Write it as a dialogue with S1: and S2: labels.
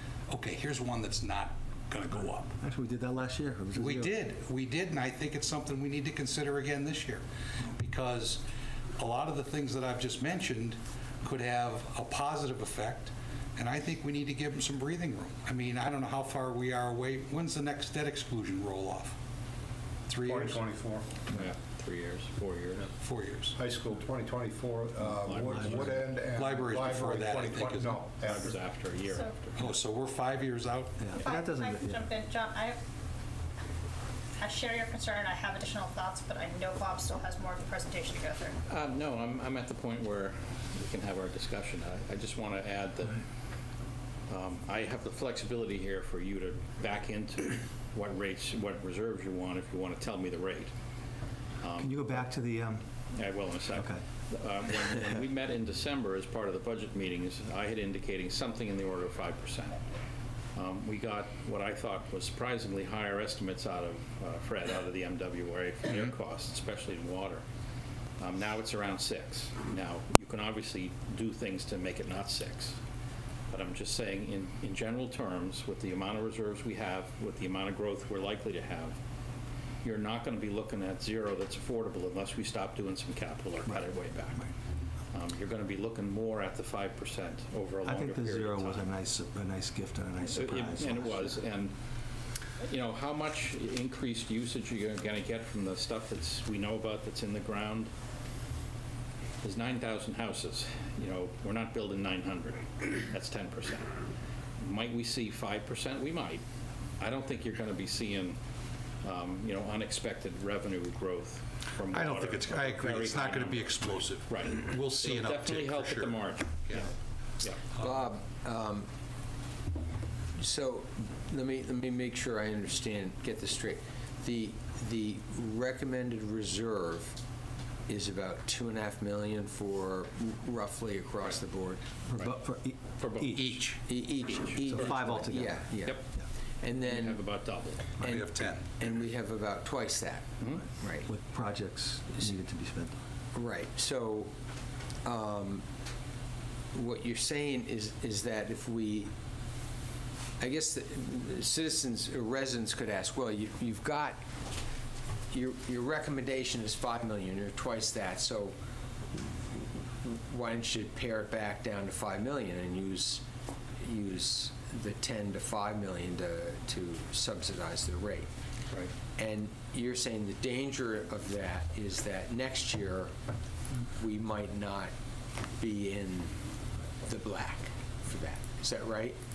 S1: okay, here's one that's not going to go up.
S2: Actually, we did that last year. It was
S1: We
S2: zero.
S1: did, we did, and I think it's something we need to consider again this year, because a lot of the things that I've just mentioned could have a positive effect, and I think we need to give them some breathing room. I mean, I don't know how far we are away, when's the next debt exclusion roll-off? Three years?
S3: 2024,
S4: Yeah, three years, four years.
S1: Four years.
S3: high school, 2024, uh,
S4: Libraries.
S3: Wood- Wood End and.
S1: Libraries before
S3: Library
S1: that, I think,
S3: 2020
S1: isn't it?
S3: No,
S4: It was
S3: after.
S4: after, a year
S5: So-
S4: after.
S1: Oh, so we're five years out?
S2: Yeah,
S5: If
S2: but
S5: I
S2: that
S5: if
S2: doesn't.
S5: I can
S2: yeah.
S5: jump in, John, I, I share your concern, I have additional thoughts, but I know Bob still has more of the presentation to go through.
S4: Uh, No, I'm, I'm at the point where we can have our discussion. I- I just want to add that um, I have the flexibility here for you to back into what rates, what reserves you want, if you want to tell me the rate.
S2: Can you go back to the, um,
S4: I will in a second.
S2: Okay.
S4: Uh, When when we met in December as part of the budget meetings, I had indicating something in the order of 5%. Um, We got what I thought was surprisingly higher estimates out of uh, Fred, out of the MWRA for their costs, especially in water. Um, Now it's around 6. Now, you can obviously do things to make it not 6. But I'm just saying, in, in general terms, with the amount of reserves we have, with the amount of growth we're likely to have, you're not going to be looking at zero that's affordable unless we stop doing some capital or cut it way back. Um, You're going to be looking more at the 5% over a
S2: I
S4: longer
S2: think the
S4: period
S2: zero
S4: of
S2: was a
S4: time.
S2: nice, a nice gift and a nice
S4: Uh, It-
S2: surprise.
S4: And it
S2: last year.
S4: was, and, you know, how much increased usage you're going to get from the stuff that's, we know about that's in the ground? There's 9,000 houses, you know, we're not building 900, that's 10%. Might we see 5%? We might. I don't think you're going to be seeing, um, you know, unexpected revenue growth from water.
S1: I don't think it's, I agree, it's not going to be explosive.
S4: Right.
S1: We'll see an
S4: It'll
S1: uptick
S4: Definitely
S1: for
S4: help at
S1: sure.
S4: the margin.
S1: Yeah.
S4: Yeah.
S6: Bob, um, so let me, let me make sure I understand, get this straight. The, the recommended reserve is about two and a half million for roughly across the board?
S2: For bo- For e-
S4: For both.
S2: each.
S1: Each,
S6: E- Each, each.
S2: So five altogether.
S6: Yeah, yeah.
S4: Yep.
S6: And
S4: You
S6: then.
S4: have about double.
S1: we
S6: and-
S1: have 10.
S6: And we have about twice that.
S4: Hmm?
S6: Right.
S2: Mm-hmm. With projects needed to be spent.
S6: Right, so um, what you're saying is, is that if we, I guess the citizens, or residents could ask, well, you- you've got, your, your recommendation is 5 million, or twice that, so why don't you pare it back down to 5 million and use, use the 10 to 5 million to to subsidize the rate?
S4: Right.
S6: And you're saying the danger of that is that next year, we might not be in the black for that. Is that right?